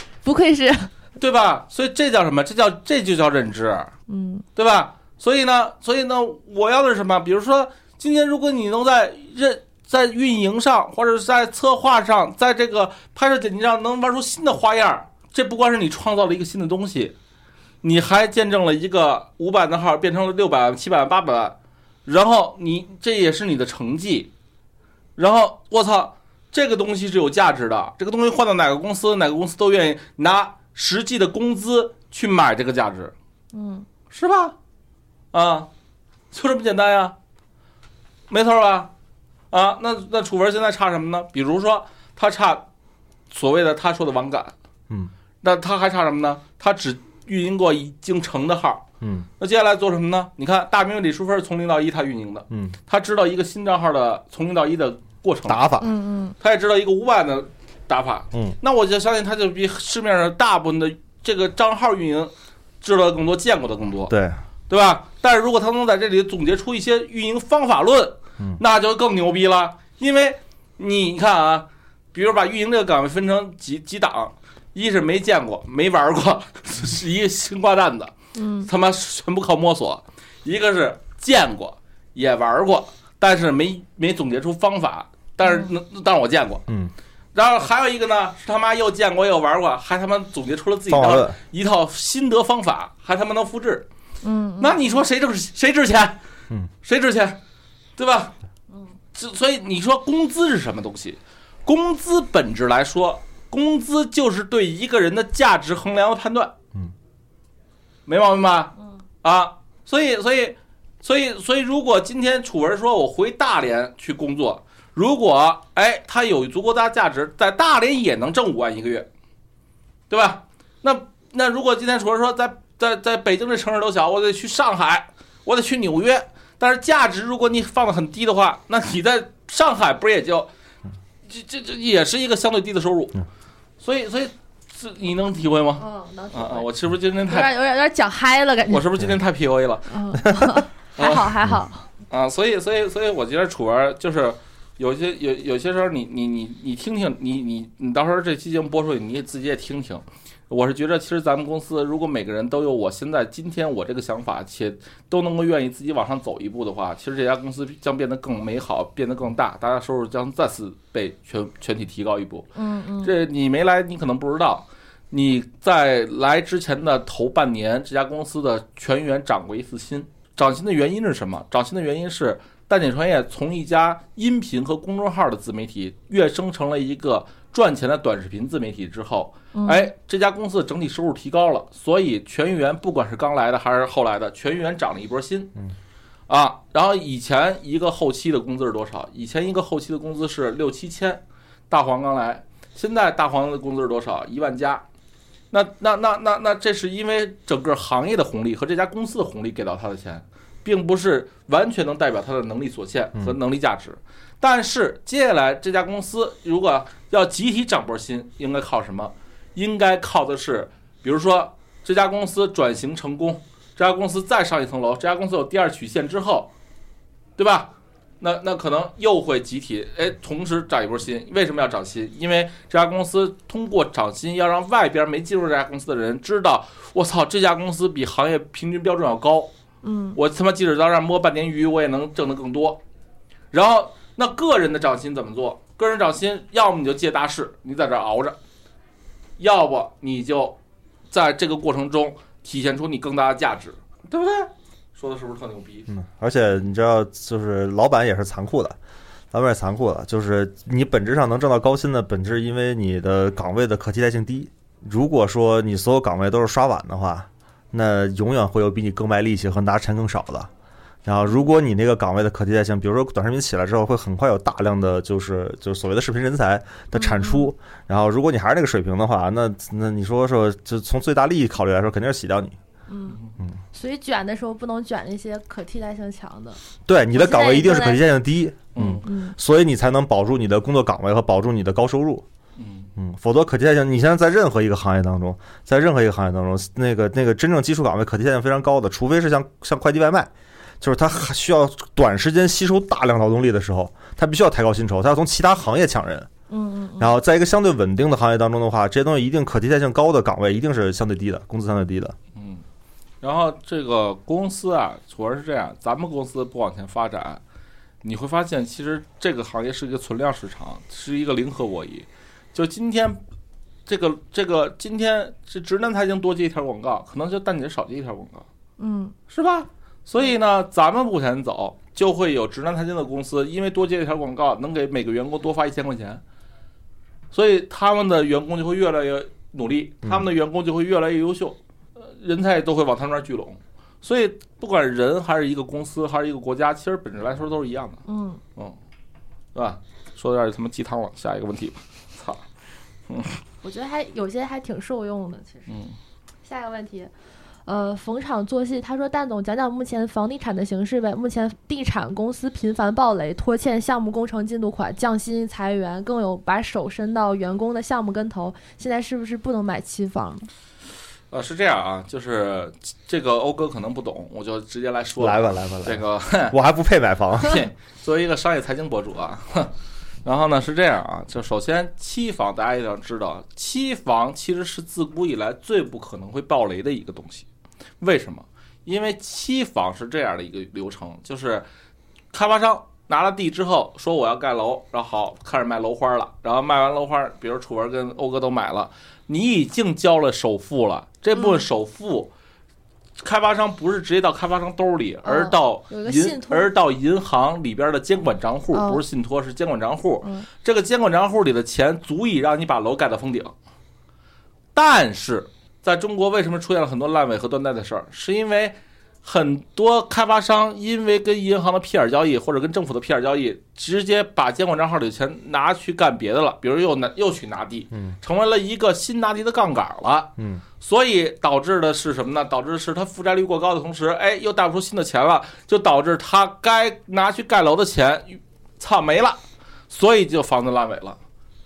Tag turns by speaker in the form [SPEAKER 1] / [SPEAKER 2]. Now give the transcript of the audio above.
[SPEAKER 1] 不愧是
[SPEAKER 2] 对吧？所以这叫什么？这叫这就叫认知。
[SPEAKER 1] 嗯
[SPEAKER 2] 对吧？所以呢，所以呢，我要的是什么？比如说，今天如果你能在认在运营上，或者是在策划上，在这个拍摄剪辑上能玩出新的花样，这不光是你创造了一个新的东西，你还见证了一个五百万的号变成了六百万、七百万、八百万，然后你这也是你的成绩，然后我操，这个东西是有价值的，这个东西换到哪个公司，哪个公司都愿意拿实际的工资去买这个价值，
[SPEAKER 1] 嗯
[SPEAKER 2] 是吧？啊，就这么简单呀，没错吧？啊，那那楚文现在差什么呢？比如说他差所谓的他说的网感，
[SPEAKER 3] 嗯，
[SPEAKER 2] 那他还差什么呢？他只运营过已经成的号，
[SPEAKER 3] 嗯。
[SPEAKER 2] 那接下来做什么呢？你看大明李淑芬从零到一他运营的，
[SPEAKER 3] 嗯，
[SPEAKER 2] 他知道一个新账号的从零到一的过程，
[SPEAKER 3] 打法，
[SPEAKER 1] 嗯嗯。
[SPEAKER 2] 他也知道一个五百万的打法，
[SPEAKER 3] 嗯，
[SPEAKER 2] 那我就相信他就比市面上大部分的这个账号运营知道的更多，见过的更多，
[SPEAKER 3] 对，
[SPEAKER 2] 对吧？但是如果他能在这里总结出一些运营方法论，
[SPEAKER 3] 嗯。
[SPEAKER 2] 那就更牛逼了。因为你你看啊，比如把运营这个岗位分成几几档，一是没见过、没玩过，是一个新瓜蛋子，
[SPEAKER 1] 嗯
[SPEAKER 2] 他妈全部靠摸索；一个是见过也玩过，但是没没总结出方法，但是那但是我见过。
[SPEAKER 3] 嗯，
[SPEAKER 2] 然后还有一个呢，是他妈又见过又玩过，还他妈总结出了自己的一套心得方法，还他妈能复制。
[SPEAKER 1] 嗯，
[SPEAKER 2] 那你说谁挣谁值钱？
[SPEAKER 3] 嗯，
[SPEAKER 2] 谁值钱？对吧？
[SPEAKER 1] 嗯，
[SPEAKER 2] 这所以你说工资是什么东西？工资本质来说，工资就是对一个人的价值衡量和判断。
[SPEAKER 3] 嗯，
[SPEAKER 2] 没毛病吧？
[SPEAKER 1] 嗯
[SPEAKER 2] 啊，所以所以所以所以，如果今天楚文说我回大连去工作，如果哎他有足够大价值，在大连也能挣五万一个月，对吧？那那如果今天楚文说在在在北京这城市都小，我得去上海，我得去纽约，但是价值如果你放的很低的话，那你在上海不是也就这这这也是一个相对低的收入
[SPEAKER 3] 嗯，
[SPEAKER 2] 所以所以这你能体会吗？
[SPEAKER 1] 嗯，能体
[SPEAKER 2] 啊啊！
[SPEAKER 1] 会
[SPEAKER 2] 我是不是今天
[SPEAKER 1] 有
[SPEAKER 2] 太
[SPEAKER 1] 点有点有点讲嗨了，感觉
[SPEAKER 2] 我。是不是今天太 PUA 了
[SPEAKER 1] 嗯，还好还好。
[SPEAKER 2] 啊？所以所以所以我觉得楚文就是有些有有些时候你你你你听听你你你到时候这期节目播出去，你也自己也听听。我是觉得，其实咱们公司如果每个人都有我现在今天我这个想法，且都能够愿意自己往上走一步的话，其实这家公司将变得更美好，变得更大，大家收入将再次被全全体提高一步。
[SPEAKER 1] 嗯嗯
[SPEAKER 2] 这你没来，你可能不知道。你在来之前的头半年，这家公司的全员涨过一次薪。涨薪的原因是什么？涨薪的原因是蛋姐创业从一家音频和公众号的自媒体跃升成了一个赚钱的短视频自媒体之后，
[SPEAKER 1] 嗯，
[SPEAKER 2] 哎，这家公司的整体收入提高了，所以全员不管是刚来的还是后来的，全员涨了一波薪。
[SPEAKER 3] 嗯，
[SPEAKER 2] 啊，然后以前一个后期的工资是多少？以前一个后期的工资是六七千，大黄刚来，现在大黄的工资是多少？一万加。那那那那那，这是因为整个行业的红利和这家公司的红利给到他的钱，并不是完全能代表他的能力所限和能力价值。但是接下来这家公司如果要集体涨波薪，应该靠什么？应该靠的是，比如说这家公司转型成功，这家公司再上一层楼，这家公司有第二曲线之后，对吧？那那可能又会集体哎同时涨一波薪。为什么要涨薪？因为这家公司通过涨薪，要让外边没进入这家公司的人知道，我操，这家公司比行业平均标准要高。
[SPEAKER 1] 嗯
[SPEAKER 2] 我他妈即使到这儿摸半年鱼，我也能挣得更多。然后那个人的涨薪怎么做？个人涨薪，要么你就借大势，你在这熬着；要不你就在这个过程中体现出你更大的价值，对不对？说的是不是特牛逼？
[SPEAKER 3] 嗯，而且你知道，就是老板也是残酷的，老板也残酷的，就是你本质上能挣到高薪的本质，因为你的岗位的可替代性低。如果说你所有岗位都是刷碗的话，那永远会有比你更卖力气和拿钱更少的。然后，如果你那个岗位的可替代性，比如说短视频起来之后，会很快有大量的就是就是所谓的视频人才的产出。然后，如果你还是那个水平的话，那那你说说，就从最大利益考虑来说，肯定是洗掉你。
[SPEAKER 1] 嗯
[SPEAKER 3] 嗯，
[SPEAKER 1] 所以卷的时候不能卷那些可替代性强的。
[SPEAKER 3] 对，你的岗位一定是可替代性低。
[SPEAKER 2] 嗯
[SPEAKER 1] 嗯
[SPEAKER 3] 所以你才能保住你的工作岗位和保住你的高收入。
[SPEAKER 2] 嗯
[SPEAKER 3] 嗯，否则可替代性，你现在在任何一个行业当中，在任何一个行业当中，那个那个真正基础岗位可替代性非常高的，除非是像像快递外卖，就是他还需要短时间吸收大量劳动力的时候，他必须要抬高薪酬，他要从其他行业抢人。
[SPEAKER 1] 嗯嗯嗯，
[SPEAKER 3] 然后在一个相对稳定的行业当中的话，这些东西一定可替代性高的岗位一定是相对低的，工资相对低的。
[SPEAKER 2] 嗯。然后这个公司啊，主要是这样，咱们公司不往前发展，你会发现，其实这个行业是一个存量市场，是一个零和博弈。就今天，这个这个今天这直男财经多接一条广告，可能就蛋姐少接一条广告，
[SPEAKER 1] 嗯
[SPEAKER 2] 是吧？所以呢，咱们往前走，就会有直男财经的公司，因为多接一条广告，能给每个员工多发一千块钱，所以他们的员工就会越来越努力，他们的员工就会越来越优秀，呃，人才都会往他们那儿聚拢。所以，不管人还是一个公司，还是一个国家，其实本质来说都是一样的，
[SPEAKER 1] 嗯，
[SPEAKER 2] 嗯，对吧？说点他妈鸡汤了，下一个问题。吧。操，嗯。
[SPEAKER 1] 我觉得还有些还挺受用的，其实。
[SPEAKER 2] 嗯，
[SPEAKER 1] 下一个问题，呃，逢场作戏，他说：“蛋总讲讲目前房地产的形势呗。目前地产公司频繁暴雷、拖欠项目工程进度款、降薪、裁员，更有把手伸到员工的项目跟头。现在是不是不能买期房？
[SPEAKER 2] 呃，是这样啊，就是这个欧哥可能不懂，我就直接来说
[SPEAKER 3] 来吧来吧来吧，
[SPEAKER 2] 个
[SPEAKER 3] 我还不配买房。
[SPEAKER 2] 作为一个商业财经博主啊，然后呢是这样啊，就首先期房大家一定要知道，期房其实是自古以来最不可能会爆雷的一个东西。为什么？因为期房是这样的一个流程，就是开发商拿了地之后说我要盖楼，然后好开始卖楼花了，然后卖完楼花，比如楚文跟欧哥都买了，你已经交了首付了，这部分
[SPEAKER 1] 嗯
[SPEAKER 2] 首付。开发商不是直接到开发商兜里，而到银而到银行里边的监管账户，
[SPEAKER 1] 哦
[SPEAKER 2] 不是信托，是监管账户。
[SPEAKER 1] 嗯
[SPEAKER 2] 这个监管账户里的钱足以让你把楼盖到封顶。但是，在中国为什么出现了很多烂尾和断贷的事儿？是因为很多开发商因为跟银行的屁眼交易或者跟政府的屁眼交易，直接把监管账号里的钱拿去干别的了，比如又拿又去拿地，
[SPEAKER 3] 嗯
[SPEAKER 2] 成为了一个新拿地的杠杆了。
[SPEAKER 3] 嗯，
[SPEAKER 2] 所以导致的是什么呢？导致的是他负债率过高的同时，哎，又贷不出新的钱了，就导致他该拿去盖楼的钱，操没了，所以就房子烂尾了。